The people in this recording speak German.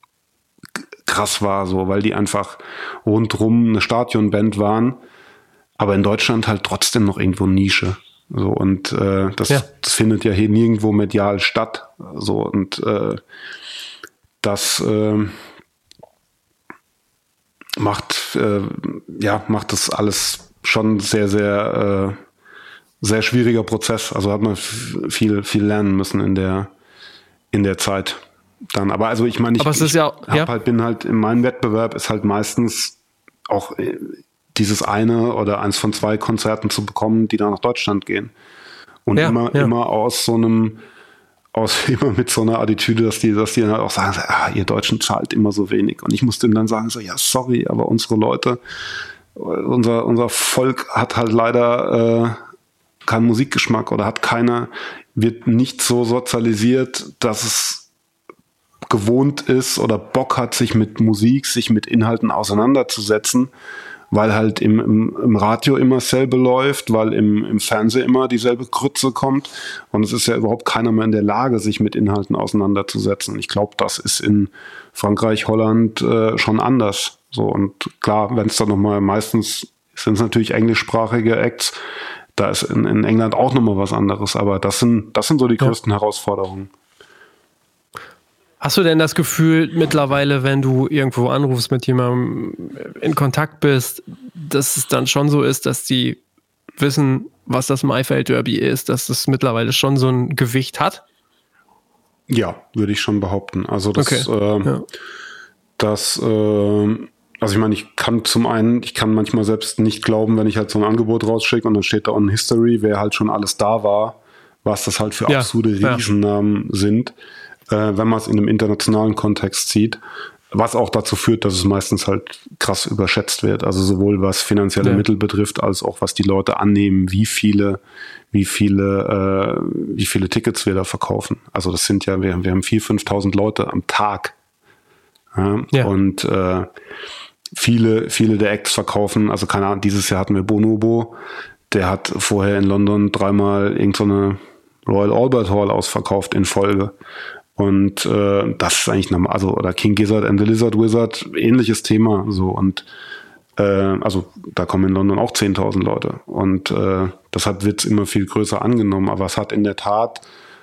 krass war, so, weil die einfach rundrum eine Stadionband waren, aber in Deutschland halt trotzdem noch irgendwo Nische. So, und äh, das, ja. das findet ja hier nirgendwo medial statt. So, und äh, das, äh, macht, äh, ja, macht das alles schon sehr, sehr, äh, sehr schwieriger Prozess. Also hat man viel, viel lernen müssen in der, in der Zeit. Dann, aber also ich meine, ich, ich ja, ja. halt, bin halt in meinem Wettbewerb ist halt meistens auch äh, dieses eine oder eins von zwei Konzerten zu bekommen, die dann nach Deutschland gehen. Und ja, immer, immer aus so einem, aus immer mit so einer Attitüde, dass die, dass die dann halt auch sagen, ah, ihr Deutschen zahlt immer so wenig. Und ich musste ihm dann sagen, so, ja, sorry, aber unsere Leute, unser, unser Volk hat halt leider äh, keinen Musikgeschmack oder hat keine, wird nicht so sozialisiert, dass es gewohnt ist oder Bock hat, sich mit Musik, sich mit Inhalten auseinanderzusetzen, weil halt im, im, im Radio immer dasselbe läuft, weil im, im Fernsehen immer dieselbe Krütze kommt. Und es ist ja überhaupt keiner mehr in der Lage, sich mit Inhalten auseinanderzusetzen. Ich glaube, das ist in Frankreich, Holland äh, schon anders. So, und klar, wenn es dann nochmal meistens sind es natürlich englischsprachige Acts, da ist in, in England auch nochmal was anderes, aber das sind, das sind so die größten ja. Herausforderungen. Hast du denn das Gefühl mittlerweile, wenn du irgendwo anrufst mit jemandem in Kontakt bist, dass es dann schon so ist, dass die wissen, was das Maifeld Derby ist, dass es mittlerweile schon so ein Gewicht hat? Ja, würde ich schon behaupten. Also das, okay. äh, ja. das, äh, also ich meine, ich kann zum einen, ich kann manchmal selbst nicht glauben, wenn ich halt so ein Angebot rausschicke und dann steht da on History, wer halt schon alles da war, was das halt für ja, absolute Riesennamen ja. sind äh, wenn man es in einem internationalen Kontext sieht. Was auch dazu führt, dass es meistens halt krass überschätzt wird. Also sowohl was finanzielle ja. Mittel betrifft, als auch was die Leute annehmen, wie viele, wie viele, äh, wie viele Tickets wir da verkaufen. Also das sind ja, wir, wir haben 4.000, 5.000 Leute am Tag. Ja? ja. Und äh, viele, viele der Acts verkaufen, also keine Ahnung, dieses Jahr hatten wir Bonobo, der hat vorher in London dreimal irgendeine so Royal Albert Hall ausverkauft in Folge. Und äh, das ist eigentlich normal, also oder King Gizzard and the Lizard Wizard, ähnliches Thema so und äh, also da kommen in London auch 10.000 Leute und äh, deshalb wird's immer viel größer angenommen, aber es hat in der Tat,